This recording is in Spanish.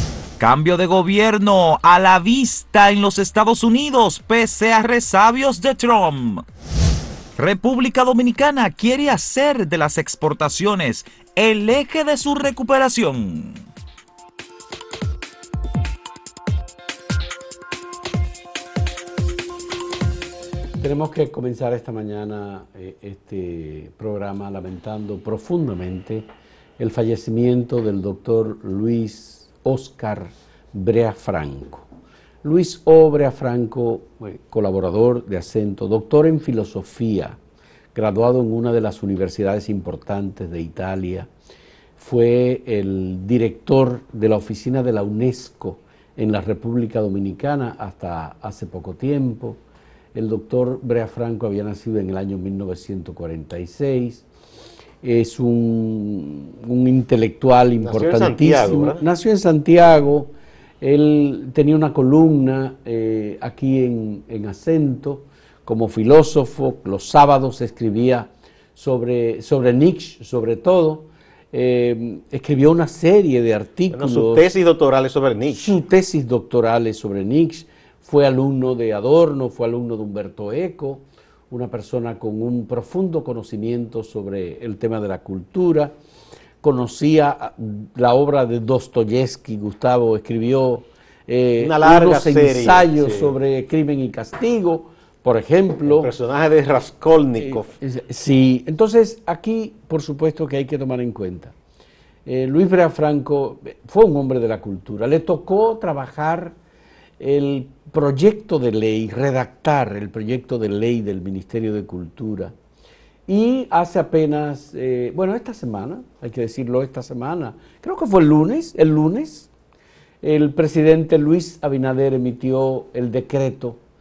Cambio de gobierno a la vista en los Estados Unidos pese a resabios de Trump. República Dominicana quiere hacer de las exportaciones el eje de su recuperación. Tenemos que comenzar esta mañana eh, este programa lamentando profundamente el fallecimiento del doctor Luis Oscar Brea Franco. Luis O. Brea Franco, eh, colaborador de acento, doctor en filosofía, graduado en una de las universidades importantes de Italia, fue el director de la oficina de la UNESCO en la República Dominicana hasta hace poco tiempo el doctor Brea Franco había nacido en el año 1946. Es un, intelectual importantísimo. Nació en Santiago. Él tenía una columna eh, aquí en, acento como filósofo. Los sábados escribía sobre, sobre Nietzsche, sobre todo. Eh, escribió una serie de artículos. sus tesis doctorales sobre Nietzsche. Sus tesis doctorales sobre Nietzsche fue alumno de Adorno, fue alumno de Humberto Eco, una persona con un profundo conocimiento sobre el tema de la cultura. Conocía la obra de Dostoyevsky, Gustavo escribió eh, una larga unos ensayos sobre crimen y castigo, por ejemplo. El personaje de Raskolnikov. Eh, sí, entonces aquí por supuesto que hay que tomar en cuenta. Eh, Luis Brea Franco fue un hombre de la cultura, le tocó trabajar el proyecto de ley, redactar el proyecto de ley del Ministerio de Cultura. Y hace apenas, eh, bueno, esta semana, hay que decirlo esta semana, creo que fue el lunes, el lunes, el presidente Luis Abinader emitió el decreto